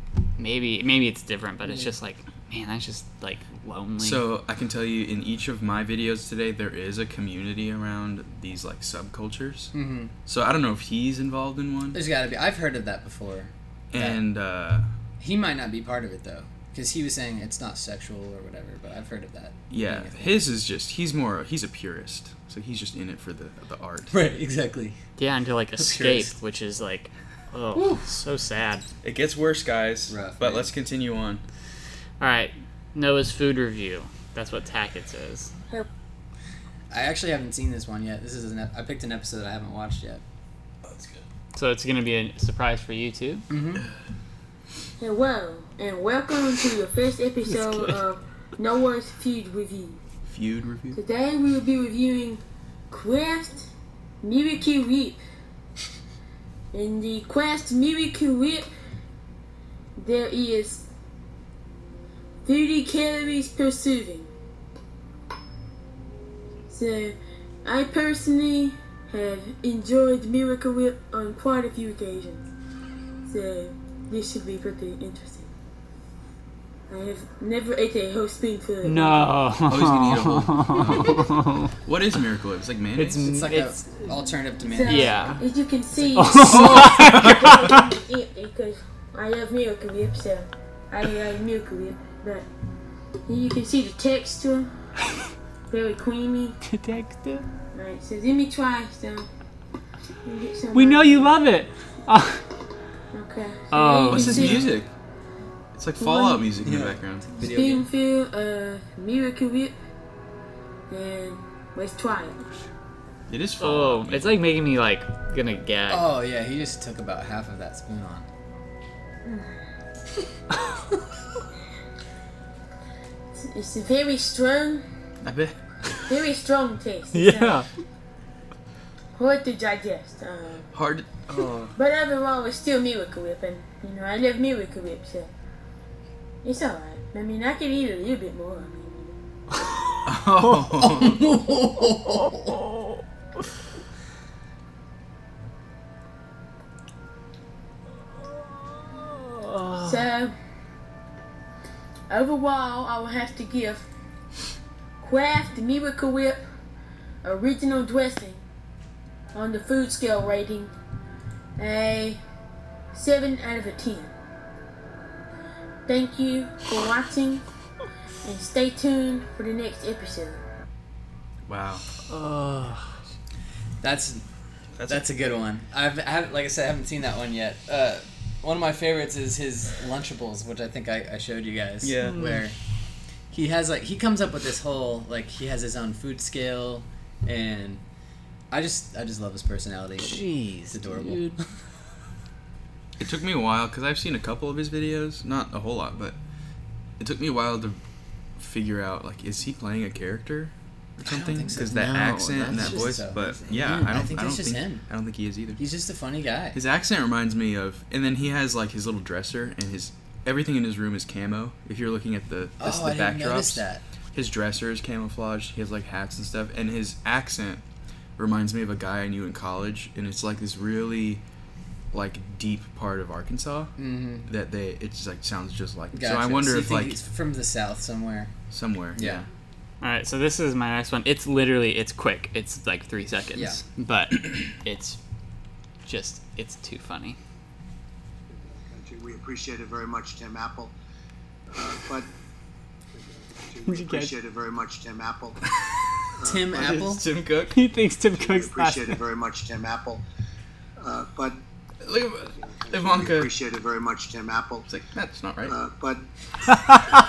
maybe maybe it's different but it's just like man that's just like lonely So I can tell you in each of my videos today there is a community around these like subcultures. hmm So I don't know if he's involved in one. There's got to be. I've heard of that before. And uh, He might not be part of it though, because he was saying it's not sexual or whatever. But I've heard of that. yeah, being a thing. his is just he's more he's a purist. So he's just in it for the the art. Right. Exactly. yeah and to like escape purist. which is like oh so sad It gets worse, guys. Rough, but man. let's continue on. All right noah's food review that's what tackett says I actually haven't seen this one yet. This is an, ep- I picked an episode I haven't watched yet. Oh, that's good. So it's gonna be a surprise for you too Mm-hmm. Hello, and welcome to the first episode of Noah's Feud Review. Feud review. Today we will be reviewing Quest Miracle Whip. In the Quest Miracle Whip, there is 30 calories per serving. So, I personally have enjoyed Miracle Whip on quite a few occasions. So, this should be pretty interesting. I have never ate a whole spoonful no Oh, he's gonna eat a whole. What is Miracle Whip? It's like mayonnaise. It's- It's like It's- a alternative to So. Yeah. As you can see, Oh because I love Miracle Whip, so I like Miracle Whip. But you can see the texture, very creamy. Detective. Alright, so let me try some. Me get some we know you love it Oh. Okay. So Oh. What's this see music? It's like Fallout music in the background. Video game. Spoonful uh, of Miracle Whip, and let's try it. It is Oh, Fallout. it's like making me like gonna gag. Oh yeah, he just took about half of that spoon on. It's, it's a very strong, I bet. very strong taste. Yeah. hard to digest. Uh, Hard. Oh. But overall, it's still Miracle Whip, and you know I love Miracle Whip, so it's alright. I mean, I could eat a little bit more. I mean, oh. overall, I will have to give Kraft Miracle Whip original dressing on the food scale rating a seven out of a ten. Thank you for watching, and stay tuned for the next episode. Wow. That's That's, that's a good one. I've I haven't, like I said, I haven't seen that one yet. Uh, one of my favorites is his Lunchables, which I think I, I showed you guys. Yeah. Mm-hmm. Where he has like he comes up with this whole like he has his own food scale, and I just I just love his personality. Jeez, It's adorable. dude. It took me a while because I've seen a couple of his videos, not a whole lot, but it took me a while to figure out like is he playing a character or something? think so. Because that No, accent and that voice, so- but yeah, him. I I don't. think I don't that's just think. him. I don't think he is either. He's just a funny guy. His accent reminds me of, and then he has like his little dresser and his everything in his room is camo. If you're looking at the the, oh, the I didn't backdrops, notice that. his dresser is camouflage. He has like hats and stuff, and his accent reminds me of a guy I knew in college, and it's like this really like deep part of Arkansas Mm-hmm. that they it just like sounds just like. Gotcha. So I wonder you if like he's from the south somewhere. somewhere, Yeah. yeah. All right, so this is my next one. It's literally it's quick. It's like three seconds. Yeah. But it's just it's too funny. We appreciate it very much, Tim Apple. Uh, but we appreciate it very much, Tim Apple. Tim Apple. Tim Cook. He thinks Tim We Cook's last appreciate it very much, Tim Apple. Uh, but Look at we appreciate it very much, Tim Apple. It's like that's not right. Uh, but